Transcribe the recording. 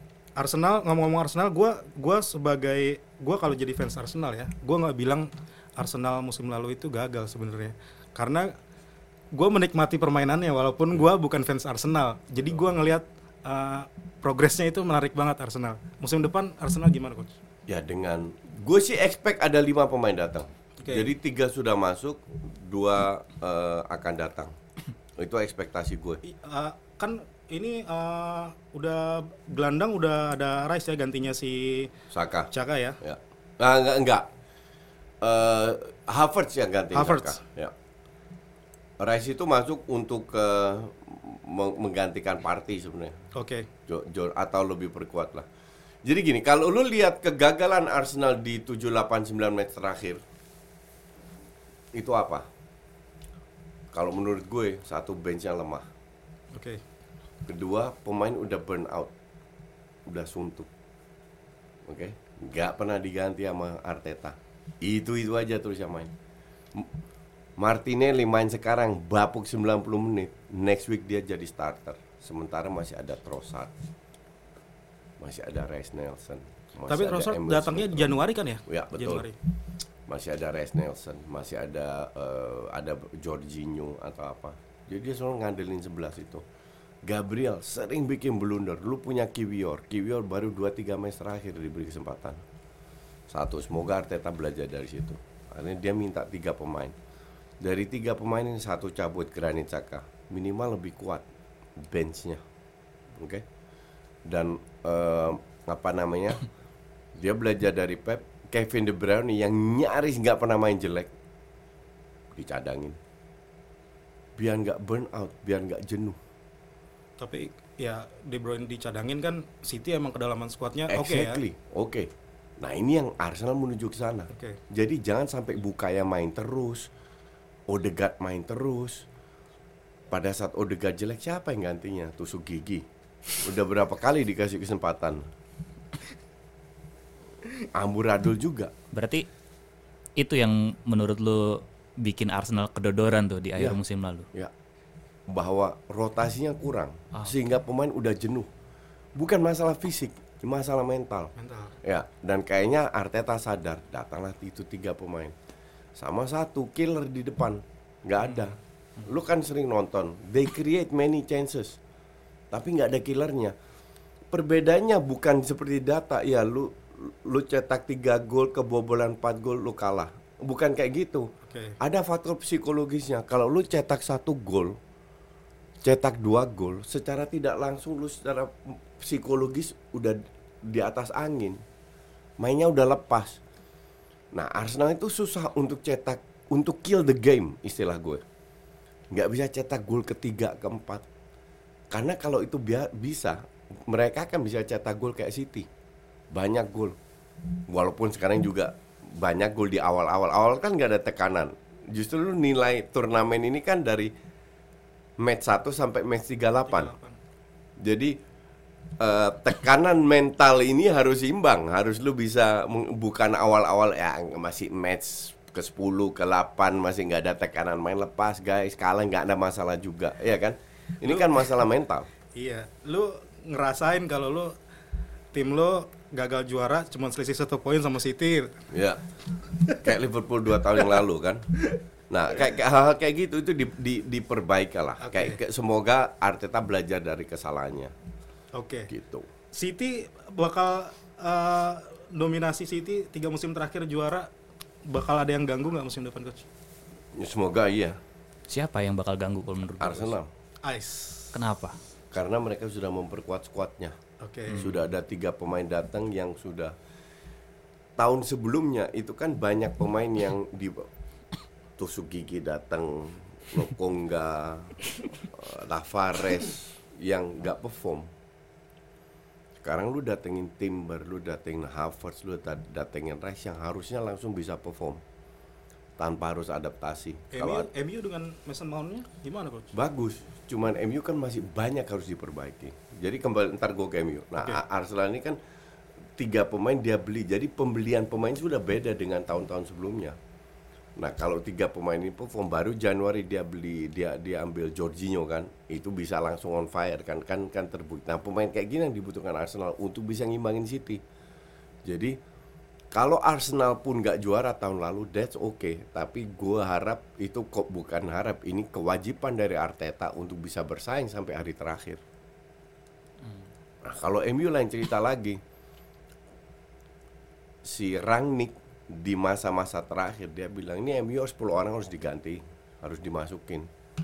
Arsenal ngomong-ngomong Arsenal, gua gua sebagai gua kalau jadi fans Arsenal ya, gua nggak bilang Arsenal musim lalu itu gagal sebenarnya. Karena gua menikmati permainannya walaupun gua bukan fans Arsenal. Jadi gua ngelihat eh, progresnya itu menarik banget Arsenal. Musim depan Arsenal gimana coach? Ya dengan gue sih expect ada lima pemain datang. Oke. Jadi tiga sudah masuk, dua eh, akan datang. Itu ekspektasi gue. I- eh, kan ini eh, udah gelandang udah ada Rice ya gantinya si Saka. Xhaka ya. Ya. Nah, enggak enggak. Eh, Havertz yang ganti Havertz. Saka. Ya. Rice itu masuk untuk meng- menggantikan Party sebenarnya. Oke. Jo- atau lebih perkuat lah. Jadi gini, kalau lu lihat kegagalan Arsenal di 7 8 9 match terakhir itu apa? Kalau menurut gue, satu bench yang lemah. Oke. Kedua, pemain udah burn out. Udah suntuk. Oke? Nggak pernah diganti sama Arteta. Itu-itu aja terus yang main. Martinelli main sekarang bapuk 90 menit. Next week dia jadi starter. Sementara masih ada Trossard. Masih ada Reece Nelson. Masih Tapi Trossard datangnya. Januari kan ya? Ya, betul. Januari. Masih ada Reece Nelson, masih ada eh, ada Jorginho atau apa. Jadi dia selalu ngandelin 11 itu. Gabriel sering bikin blunder. Lu punya Kiwior. Kiwior baru 2-3 match terakhir diberi kesempatan. Satu, semoga Arteta belajar dari situ. Akhirnya dia minta tiga pemain. Dari tiga pemain ini satu cabut Granit Xhaka. Minimal lebih kuat benchnya. Oke. Dan eh, apa namanya? Dia belajar dari Pep. Kevin De Bruyne yang nyaris nggak pernah main jelek dicadangin. Biar nggak burn out, biar nggak jenuh. Tapi ya De Bruyne dicadangin kan City emang kedalaman skuadnya oke ya. Exactly. Oke. Nah, ini yang Arsenal menuju ke sana. Oke. Jadi jangan sampai Bukaya main terus, Odegaard main terus. Pada saat Odegaard jelek siapa yang gantinya? Tusuk gigi. Udah berapa kali dikasih kesempatan? Amburadul juga. Berarti itu yang menurut lu bikin Arsenal kedodoran tuh di akhir Ya. musim lalu. Ya. Bahwa rotasinya kurang Ah. sehingga pemain udah jenuh. Bukan masalah fisik, masalah mental. Mental. Ya, dan kayaknya Arteta sadar, datanglah itu tiga pemain. Sama satu killer di depan, nggak ada. Lu kan sering nonton, they create many chances, tapi nggak ada killernya. Perbedaannya bukan seperti data, ya lu lu cetak tiga gol kebobolan 4 gol lu kalah. Bukan kayak gitu. Oke. Ada faktor psikologisnya. Kalau lu cetak satu gol, cetak dua gol, secara tidak langsung lu secara psikologis udah di atas angin. Mainnya udah lepas. Nah, Arsenal itu susah untuk cetak, untuk kill the game istilah gue. Nggak bisa cetak gol ketiga, keempat. Karena kalau itu bisa, mereka akan bisa cetak gol kayak City. Banyak gol. Walaupun sekarang juga banyak gol di awal-awal. Awal kan nggak ada tekanan. Justru lu nilai turnamen ini kan dari match 1 sampai match 38. Jadi eh, tekanan mental ini harus imbang, harus lu bisa bukan awal-awal ya masih match ke 10 ke 8 masih nggak ada tekanan main lepas guys, kalah nggak ada masalah juga, ya kan? Ini kan masalah mental. Iya, lu ngerasain kalau lu tim lu gagal juara cuma selisih satu poin sama City. Ya. Kayak Liverpool dua tahun yang lalu kan. Nah, kayak kayak hal-hal kayak gitu itu di, di, diperbaiki lah. Oke. Kayak, kayak semoga Arteta belajar dari kesalahannya Oke. gitu. City bakal eh, dominasi City tiga musim terakhir juara bakal ada yang ganggu nggak musim depan coach? Ya, semoga iya. Siapa yang bakal ganggu kalau menurut? Arsenal Ice. Kenapa? karena mereka sudah memperkuat skuadnya. Oke. Sudah ada tiga pemain datang yang sudah tahun sebelumnya itu kan banyak pemain yang di tusuk gigi datang, Lokonga, eh, Tavares yang nggak perform. Sekarang lu datengin Timber, lu datengin Havertz, lu dat- datengin Rice yang harusnya langsung bisa perform tanpa harus adaptasi. MU, MU dengan Mason Mount-nya gimana coach? Bagus, cuman MU kan masih banyak harus diperbaiki. Jadi kembali ntar gue ke MU. Nah Oke. A- Arsenal ini kan tiga pemain dia beli, jadi pembelian pemain sudah beda dengan tahun-tahun sebelumnya. Nah kalau tiga pemain ini perform baru Januari dia beli dia dia ambil Jorginho kan, itu bisa langsung on fire kan kan kan terbukti. Nah pemain kayak gini yang dibutuhkan Arsenal untuk bisa ngimbangin City. Jadi kalau Arsenal pun nggak juara tahun lalu, that's okay. Tapi gue harap itu kok bukan harap, ini kewajiban dari Arteta untuk bisa bersaing sampai hari terakhir. Nah, kalau MU lain cerita lagi, si Rangnick di masa-masa terakhir dia bilang ini MU harus 10 orang harus diganti, harus dimasukin.